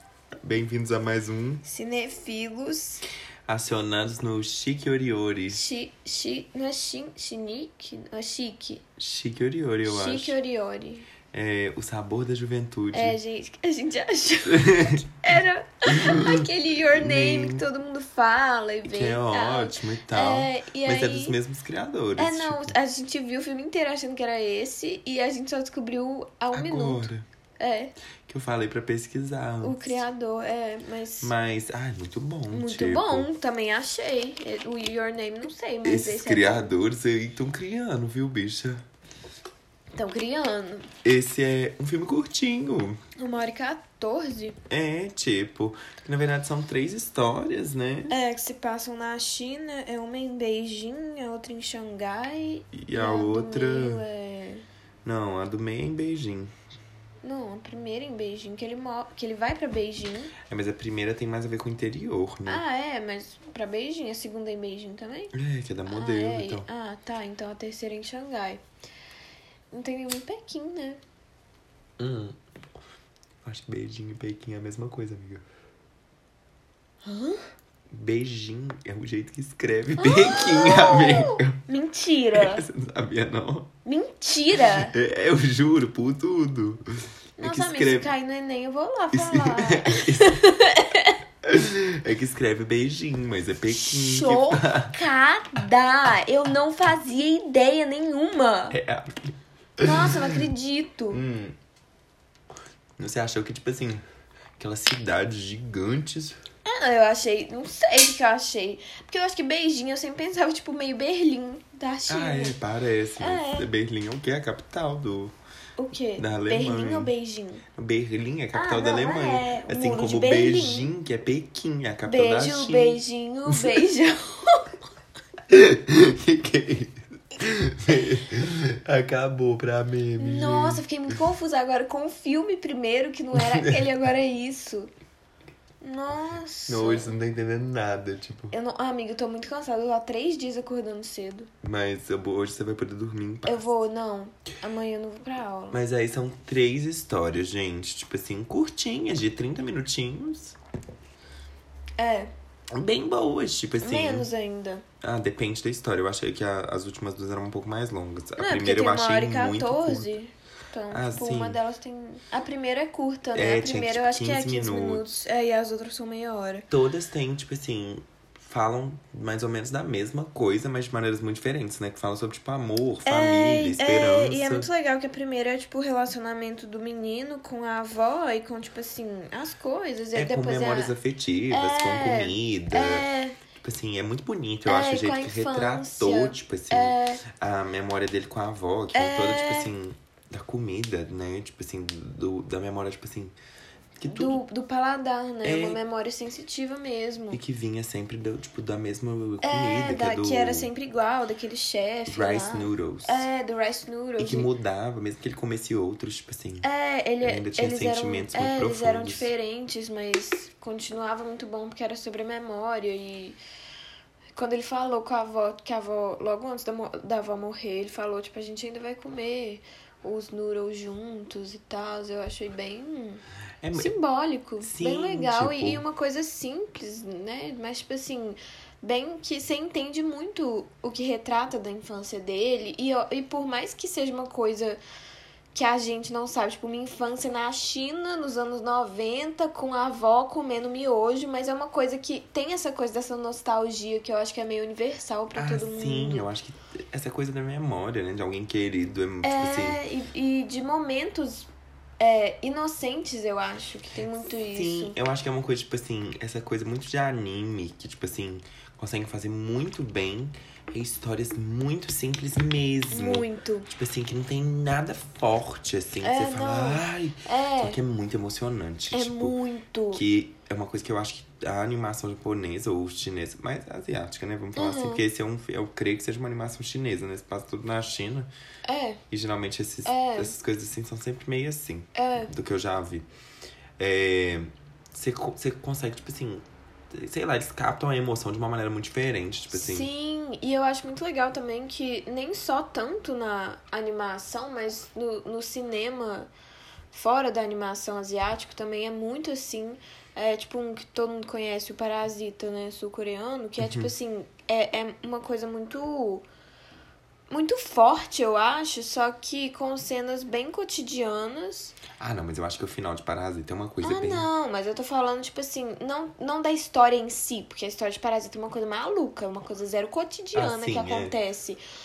Bem-vindos a mais um Cinefilos. Acionados no Chique Oriori. Chi, chi, não é chin, chinique? Não, É chique. Chique Oriori, eu chique acho. Oriori. É, o sabor da juventude. É, gente, que a gente achou que era aquele your name que todo mundo fala e vê. que e é tal. ótimo e tal. É, e Mas aí... é dos mesmos criadores. É, não, tipo, a gente viu o filme inteiro achando que era esse e a gente só descobriu há um agora minuto. É, que eu falei pra pesquisar. o antes. criador, é, mas. Mas, ai, muito bom. Muito tipo, bom, também achei. O Your Name não sei, mas Esses esse é criadores aí estão criando, viu, bicha? Estão criando. Esse é um filme curtinho. Uma hora e 14. É, tipo, que na verdade são três histórias, né? É, que se passam na China, é uma em Beijing, a outra em Xangai. E a do outra. meio é- Não, a do meio é em Beijing. Não, a primeira em Beijing, que ele, mo... que ele vai pra Beijing. É, mas a primeira tem mais a ver com o interior, né? Ah, é, mas pra Beijing, a segunda em Beijing também? É, que é da modelo, ah, é, e- então. Ah, tá, então a terceira é em Xangai. Não tem nenhum em Pequim, né? Hum. Acho que Beijing e Pequim é a mesma coisa, amiga. Hã? Ah! Beijing é o jeito que escreve Pequim, amiga. Mentira! Você não sabia, não? Mentira! É, eu juro, por tudo. É que Nossa, amiga, se escreve. cair no Enem, eu vou lá falar. É que escreve Beijing, mas é Pequim. que Chocada! Eu não fazia ideia nenhuma. É, Nossa, eu não acredito. Hum. Você achou que, tipo assim, aquelas cidades gigantes. Ah, eu achei, não sei o que eu achei. Porque eu acho que beijinho, eu sempre pensava, tipo, meio Berlim Tá da China. Ah, é, parece. Mas É. Berlim é o quê? A capital do. O quê? Da Alemanha. Berlim ou beijinho? Berlim é a capital Ah, da não, Alemanha. é. O Assim Muro de como Berlim. Beijing, que é Pequim, é a capital da Beijo, China. beijinho, beijão. que que é isso? Acabou pra meme. Nossa, eu fiquei muito confusa agora com o filme primeiro, que não era aquele, agora é isso. Nossa. Não, hoje você não tá entendendo nada, tipo. Eu não... Ah, amiga, eu tô muito cansada. Eu tô há três dias acordando cedo. Mas eu vou- hoje você vai poder dormir em paz. Eu vou, não. Amanhã eu não vou pra aula. Mas aí são três histórias, gente. Tipo assim, curtinhas, de 30 minutinhos. É, Bem boas, tipo assim. menos ainda. Ah, depende da história. Eu achei que a- as últimas duas eram um pouco mais longas. A não, é porque primeira tem eu uma achei hora e muito curta. 14. Então, Ah, tipo, sim. uma delas tem. A primeira é curta, É, tinha né? a que, primeira tipo, eu acho que é 15 15 minutos. minutos. É, e as outras são meia hora. Todas têm, tipo assim, falam mais ou menos da mesma coisa, mas de maneiras muito diferentes, né? Que falam sobre, tipo, amor, família, é, esperança. é, e é muito legal que a primeira é, tipo, o relacionamento do menino com a avó e com, tipo assim, as coisas. E É aí com depois memórias é. afetivas, com É, comida. a- É, Tipo assim, é muito bonito. Eu É, acho o e com jeito a que infância. retratou, tipo assim, é. a memória dele com a avó, que é É. toda, tipo assim, da comida, né? Tipo assim, do, da memória, tipo assim. Que tudo Do, do paladar, né? É. Uma memória sensitiva mesmo. E que vinha sempre do, tipo, da mesma comida, É, que é da, do que era sempre igual, daquele chefe. rice lá. noodles. É, do Rice Noodles. E que mudava, mesmo que ele comesse outros, tipo assim. É, ele, Ainda tinha eles sentimentos eram, muito é, profundos. Eles eram diferentes, mas continuava muito bom porque era sobre a memória e quando ele falou com a avó, que a avó, logo antes da, mo- da avó morrer, ele falou, tipo, a gente ainda vai comer os noodles juntos e tal. Eu achei bem É, mu- simbólico, Sim, bem legal e- tipo- e uma coisa simples, né? Mas, tipo assim, bem que você entende muito o que retrata da infância dele. E, ó, e por mais que seja uma coisa que a gente não sabe, tipo, minha infância na China, nos anos 90, com a avó comendo miojo, mas é uma coisa que tem essa coisa dessa nostalgia que eu acho que é meio universal pra ah, todo sim, mundo. eu acho que essa coisa da memória, né? De alguém querido, é, tipo assim. É, e, e de momentos é, inocentes, eu acho, que tem muito isso. Sim, eu acho que é uma coisa, tipo assim, essa coisa muito de anime, que, tipo assim, consegue fazer muito bem. É histórias muito simples mesmo. Muito. Tipo assim, que não tem nada forte, assim. que É, você fala, não. ai. Só É, que é muito emocionante. é tipo, muito. Que é uma coisa que eu acho que a animação japonesa ou chinesa, mas asiática, né? Vamos falar assim, Uhum. porque esse é um. Eu creio que seja uma animação chinesa, né? Se passa tudo na China. É, E geralmente esses, É. essas coisas assim são sempre meio assim, é. do que eu já vi. É, Você co- você consegue, tipo assim. Sei lá, eles captam a emoção de uma maneira muito diferente, tipo assim. Sim, e eu acho muito legal também que nem só tanto na animação, mas no, no cinema fora da animação asiática também é muito assim. É tipo um que todo mundo conhece, o Parasita, né? Sul-coreano, que é Uhum. tipo assim. É, é uma coisa muito. Muito forte, eu acho, só que com cenas bem cotidianas. Ah, não, mas eu acho que o final de Parasita é uma coisa Ah, bem. não, mas eu tô falando, tipo assim, não, não da história em si, porque a história de Parasita é uma coisa maluca, é uma coisa zero cotidiana Ah, sim, que é. acontece.